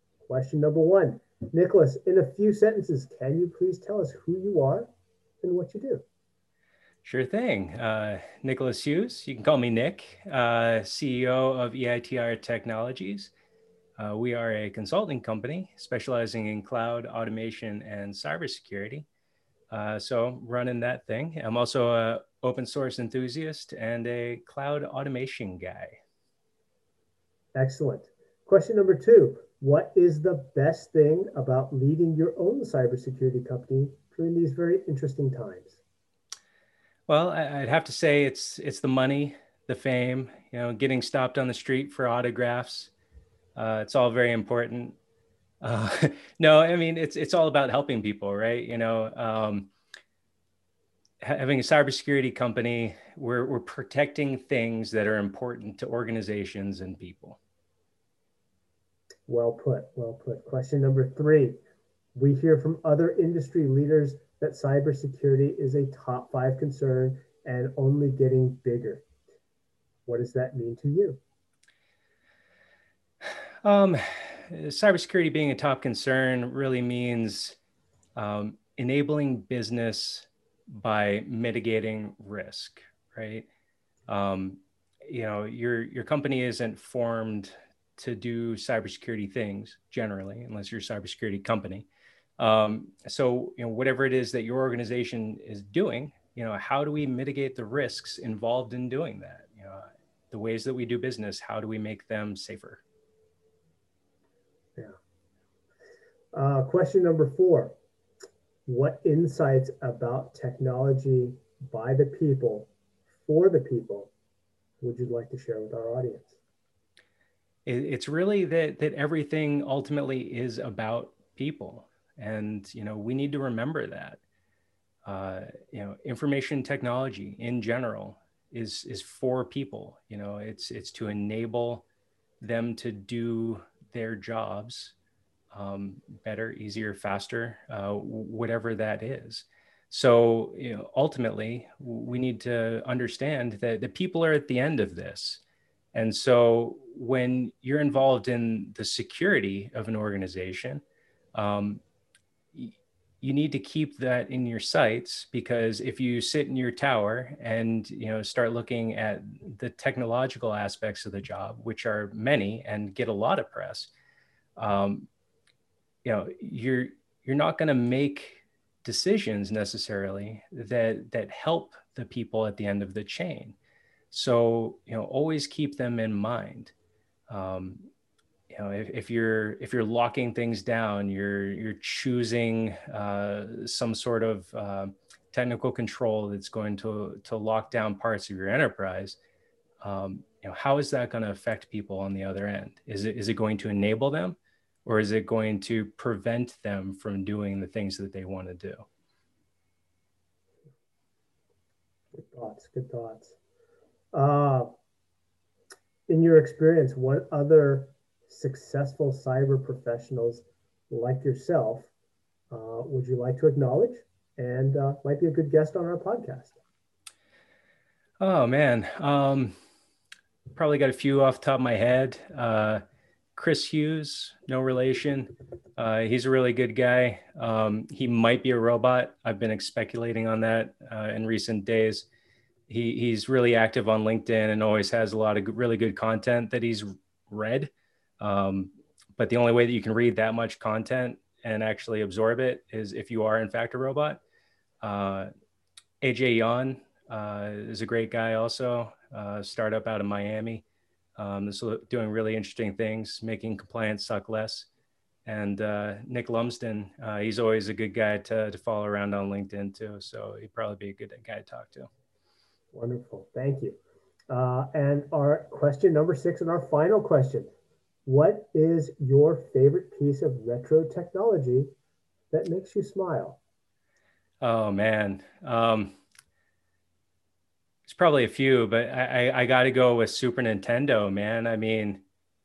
Question number one Nicholas, in a few sentences, can you please tell us who you are and what you do? Sure thing. Uh, Nicholas Hughes, you can call me Nick, uh, CEO of EITR Technologies. Uh, we are a consulting company specializing in cloud automation and cybersecurity. Uh, so running that thing. I'm also a open source enthusiast and a cloud automation guy. Excellent. Question number two. What is the best thing about leading your own cybersecurity company during these very interesting times? Well, I'd have to say it's it's the money, the fame, you know, getting stopped on the street for autographs, uh, it's all very important. Uh, no, I mean it's it's all about helping people, right? You know, um, having a cybersecurity company, we're we're protecting things that are important to organizations and people. Well put. Well put. Question number three: We hear from other industry leaders that cybersecurity is a top five concern and only getting bigger. What does that mean to you? Um, cybersecurity being a top concern really means um, enabling business by mitigating risk, right? Um, you know, your your company isn't formed to do cybersecurity things generally, unless you're a cybersecurity company. Um, so, you know, whatever it is that your organization is doing, you know, how do we mitigate the risks involved in doing that? You know, the ways that we do business, how do we make them safer? Uh, question number four What insights about technology by the people for the people would you like to share with our audience? It's really that, that everything ultimately is about people. And, you know, we need to remember that. Uh, you know, information technology in general is is for people. You know, it's it's to enable them to do their jobs um, better, easier, faster, uh, whatever that is. So, you know, ultimately, we need to understand that the people are at the end of this. And so, when you're involved in the security of an organization, um, you need to keep that in your sights because if you sit in your tower and you know start looking at the technological aspects of the job which are many and get a lot of press um, you know you're you're not going to make decisions necessarily that that help the people at the end of the chain. So you know always keep them in mind. Um, you know if, if you're if you're locking things down you're you're choosing uh, some sort of uh, technical control that's going to to lock down parts of your enterprise um, you know how is that going to affect people on the other end? Is it is it going to enable them or is it going to prevent them from doing the things that they want to do good thoughts good thoughts uh, in your experience what other successful cyber professionals like yourself uh, would you like to acknowledge and uh, might be a good guest on our podcast? Oh man, um, probably got a few off the top of my head. Chris Hughes, no relation. Uh, he's a really good guy. Um, he might be a robot. I've been speculating on that uh, in recent days. He, he's really active on LinkedIn and always has a lot of really good content that he's read. Um, but the only way that you can read that much content and actually absorb it is if you are in fact a robot. Uh, AJ Yawn uh, is a great guy also, uh, startup out of Miami. Um, this is doing really interesting things, making compliance suck less. And uh, Nick Lumsden, uh, he's always a good guy to, to follow around on LinkedIn too. So he'd probably be a good guy to talk to. Wonderful. Thank you. Uh, and our question number six and our final question what is your favorite piece of retro technology that makes you smile? Oh man, um, probably a few, but I, I, I got to go with Super Nintendo, man. I mean,